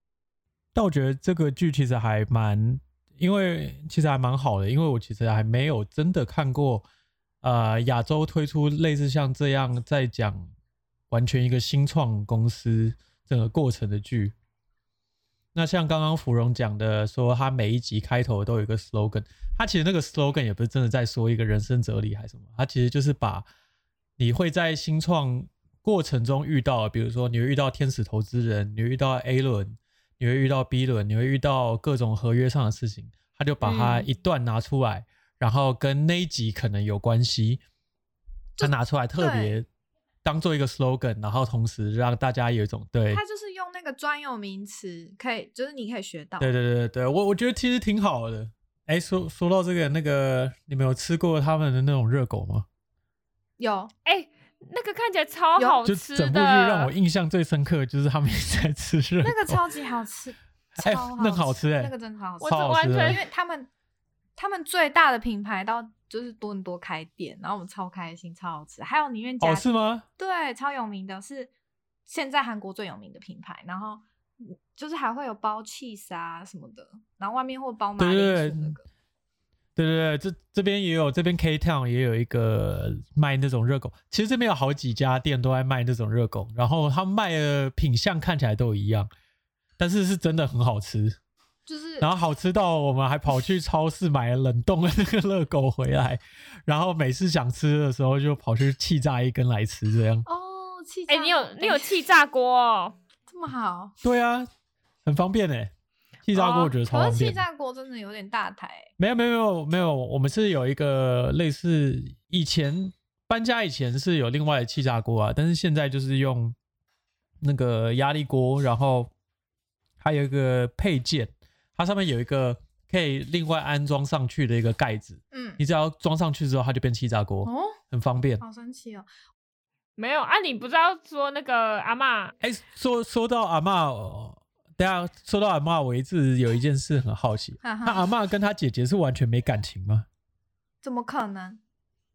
但我觉得这个剧其实还蛮，因为其实还蛮好的，因为我其实还没有真的看过，呃，亚洲推出类似像这样在讲完全一个新创公司整个过程的剧。那像刚刚芙蓉讲的，说他每一集开头都有一个 slogan，他其实那个 slogan 也不是真的在说一个人生哲理还是什么，他其实就是把你会在新创过程中遇到的，比如说你会遇到天使投资人，你会遇到 A 轮，你会遇到 B 轮，你会遇到各种合约上的事情，他就把它嗯一段拿出来，然后跟那一集可能有关系，他拿出来特别当做一个 slogan，然后同时让大家有一种对他就是用那个专有名词，可以就是你可以学到。对对对对对，我我觉得其实挺好的。哎，嗯说说到这个，那个你们有吃过他们的那种热狗吗？有哎、那个看起来超有好就吃的，整部剧让我印象最深刻的就是他们一直在吃热狗，那个超级好吃， 哎超那个好吃哎那个真的好我吃。超好完吃的全因为他们他们最大的品牌到就是多伦多开店，然后我们超开心，超好吃。还有里面加、哦是吗？对超有名的是现在韩国最有名的品牌，然后就是还会有包 cheese 啊什么的，然后外面会包马对铃对对薯那个。对对对，这这边也有，这边 K Town 也有一个卖那种热狗。其实这边有好几家店都在卖那种热狗，然后他们卖的品相看起来都一样，但是是真的很好吃。就是然后好吃到我们还跑去超市买了冷冻的那个热狗回来，然后每次想吃的时候就跑去气炸一根来吃，这样。哦，气炸哎、你有你 有气炸锅哦，这么好？对啊，很方便哎、气炸锅哦我觉得超可方是便气的。炸锅真的有点大台、没有没有没有没有，我们是有一个类似以前搬家以前是有另外的气炸锅啊，但是现在就是用那个压力锅，然后还有一个配件，它上面有一个可以另外安装上去的一个盖子，嗯，你只要装上去之后，它就变气炸锅，哦，很方便。好神奇哦。没有啊？你不知道说那个阿嬷哎、说说到阿嬷，哦等一下说到阿嬷，我一直有一件事很好奇，哈那哈，阿嬷跟她姐姐是完全没感情吗？怎么可能？